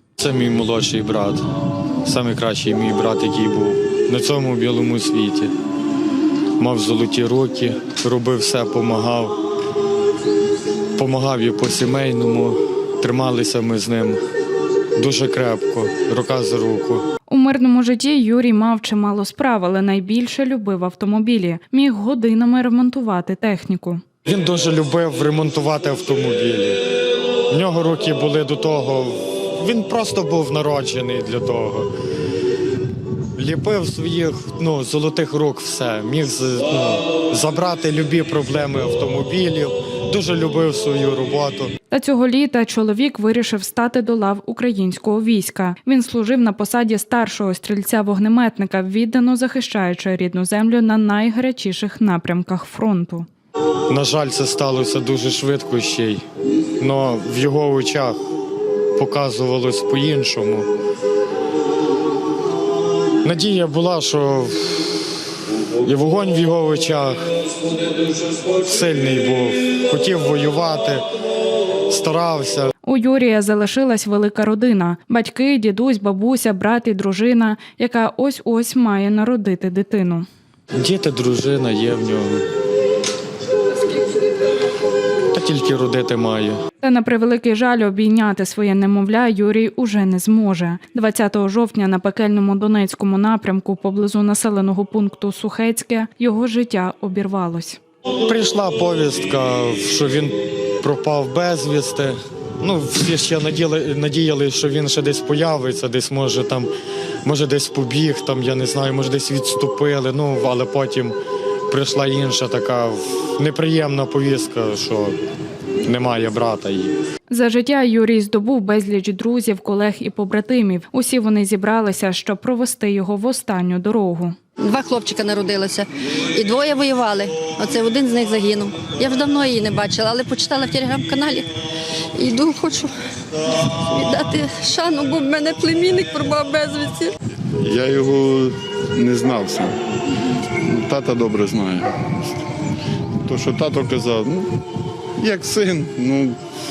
Це мій молодший брат, найкращий мій брат, який був на цьому білому світі. Мав золоті руки, робив все, помагав. Помагав і по сімейному, трималися ми з ним дуже крепко, рука за руку. У мирному житті Юрій мав чимало справ, але найбільше любив автомобілі. Міг годинами ремонтувати техніку. Він дуже любив ремонтувати автомобілі. В нього руки були до того. Він просто був народжений для того. Ліпив своїх ну, золотих рук все. Міг ну, забрати любі проблеми автомобілів. Дуже любив свою роботу. Та цього літа чоловік вирішив стати до лав українського війська. Він служив на посаді старшого стрільця-вогнеметника, віддано захищаючи рідну землю на найгарячіших напрямках фронту. На жаль, це сталося дуже швидко ще й. Но в його очах показувалось по-іншому. Надія була, що і вогонь в його очах сильний був. Хотів воювати, старався. У Юрія залишилась велика родина: батьки, дідусь, бабуся, брат і дружина, яка ось ось має народити дитину. Діти, дружина є в нього. Тільки родити має. Та на превеликий жаль обійняти своє немовля Юрій уже не зможе. 20 жовтня на пекельному Донецькому напрямку поблизу населеного пункту Сухецьке його життя обірвалось. Прийшла повістка, що він пропав безвісти. Ну, всі ще надіяли, надіяли, що він ще десь появиться, десь може там, може десь побіг, там, я не знаю, може десь відступили. Ну, але потім прийшла інша така неприємна повістка, що немає брата її. За життя Юрій здобув безліч друзів, колег і побратимів. Усі вони зібралися, щоб провести його в останню дорогу. Два хлопчика народилося, і двоє воювали. Оце один з них загинув. Я вже давно її не бачила, але почитала в телеграм-каналі. І йду, хочу віддати шану, бо в мене племінник пропав безвісті. Я його не знав сам. Тата добре знає. То, що тато казав, ну, як син, ну,